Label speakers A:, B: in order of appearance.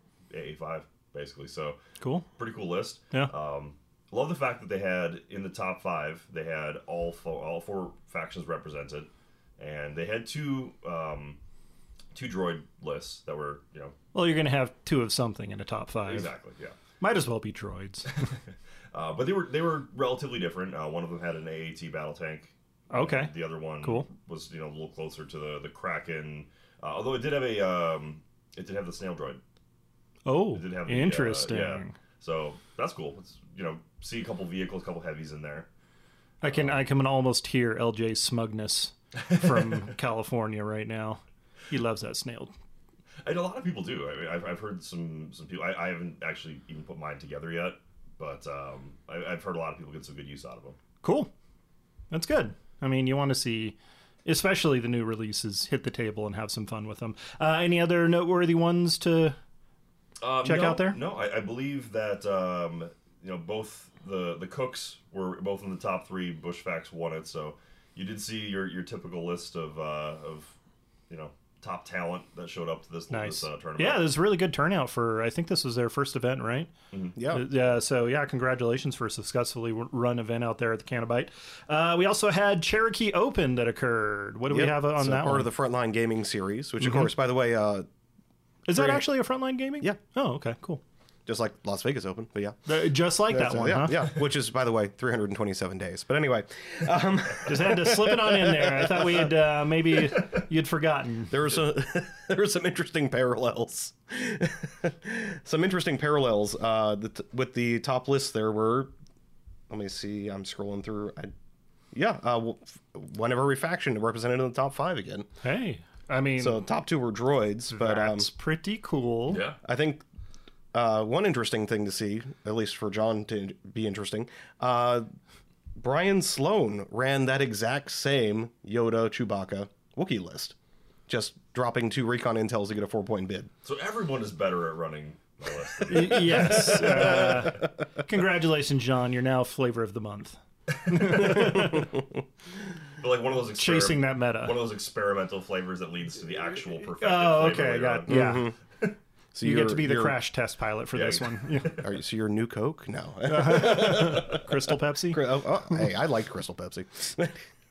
A: AA five basically. So
B: Cool.
A: pretty cool list.
B: Yeah.
A: Um, love the fact that they had in the top five, they had all four, all four factions represented, and they had two um, two droid lists that were you know
B: Well, you're gonna have two of something in a top five.
A: exactly yeah.
B: Might as well be droids.
A: Uh, but they were they were relatively different. Uh, one of them had an AAT battle tank.
B: Okay.
A: The other one
B: Cool.
A: was you know a little closer to the the Kraken. Uh, although it did have a um, it did have the snail droid.
B: Oh,
A: It did have the, uh,
B: interesting.
A: yeah. So that's cool. It's, you know, see a couple vehicles, couple heavies in there.
B: I can I can almost hear LJ's smugness from California right now. He loves that snail.
A: And a lot of people do. I mean, I've, I've heard some some people. I, I haven't actually even put mine together yet, but um, I, I've heard a lot of people get some good use out of them.
B: Cool. That's good. I mean, you want to see, especially the new releases, hit the table and have some fun with them. Uh, any other noteworthy ones to?
A: Um,
B: check
A: no-
B: out there?
A: No, I, I believe that um, you know both the the cooks were both in the top three. Bushfax won it, so you did see your your typical list of uh, of you know top talent that showed up to this,
B: Nice.
A: this uh, tournament.
B: yeah, there's really good turnout for. I think this was their first event, right?
C: Yeah.
B: Uh, Yeah. So yeah, congratulations for a successfully w- run event out there at the Cannabite. Uh, we also had Cherokee Open that occurred. What do
C: Yep,
B: we have on
C: so
B: that
C: part
B: one? Mm-hmm.
C: of the Frontline Gaming series, which of course, by the way, uh,
B: Is that actually a frontline gaming?
C: Yeah.
B: Oh, okay, cool.
C: just like Las Vegas Open, but yeah,
B: Uh, Just like that
C: So,
B: one,
C: yeah,
B: huh?
C: yeah, which is by the way 327 days. But anyway, um,
B: Just had to slip it on in there. I thought we had uh, maybe you'd forgotten.
C: there were some there were some interesting parallels, some interesting parallels uh, the t- with the top list. There were, let me see, I'm scrolling through. I, yeah, uh, w- one of every faction represented in the top five again.
B: Hey, I mean,
C: So the top two were droids, but um,
B: that's pretty cool.
A: yeah.
C: I think uh, one interesting thing to see, at least for John to be interesting, uh, Brian Sloan ran that exact same Yoda Chewbacca Wookiee list, just dropping two recon intels to get a four point bid.
A: So everyone is better at running my list. than me.
B: Y- yes. Uh, congratulations, John. You're now flavor of the month.
A: but like one of those experim-
B: Chasing that
A: one of
B: meta.
A: those experimental flavors that leads to the actual perfect.
B: Oh, okay. Got, yeah.
C: So
B: You
C: you're-
B: get to be the
C: you're-
B: crash test pilot for this one. Yeah.
C: Are you, so you're new Coke? No.
B: Crystal Pepsi.
C: oh, oh, hey, I like Crystal Pepsi.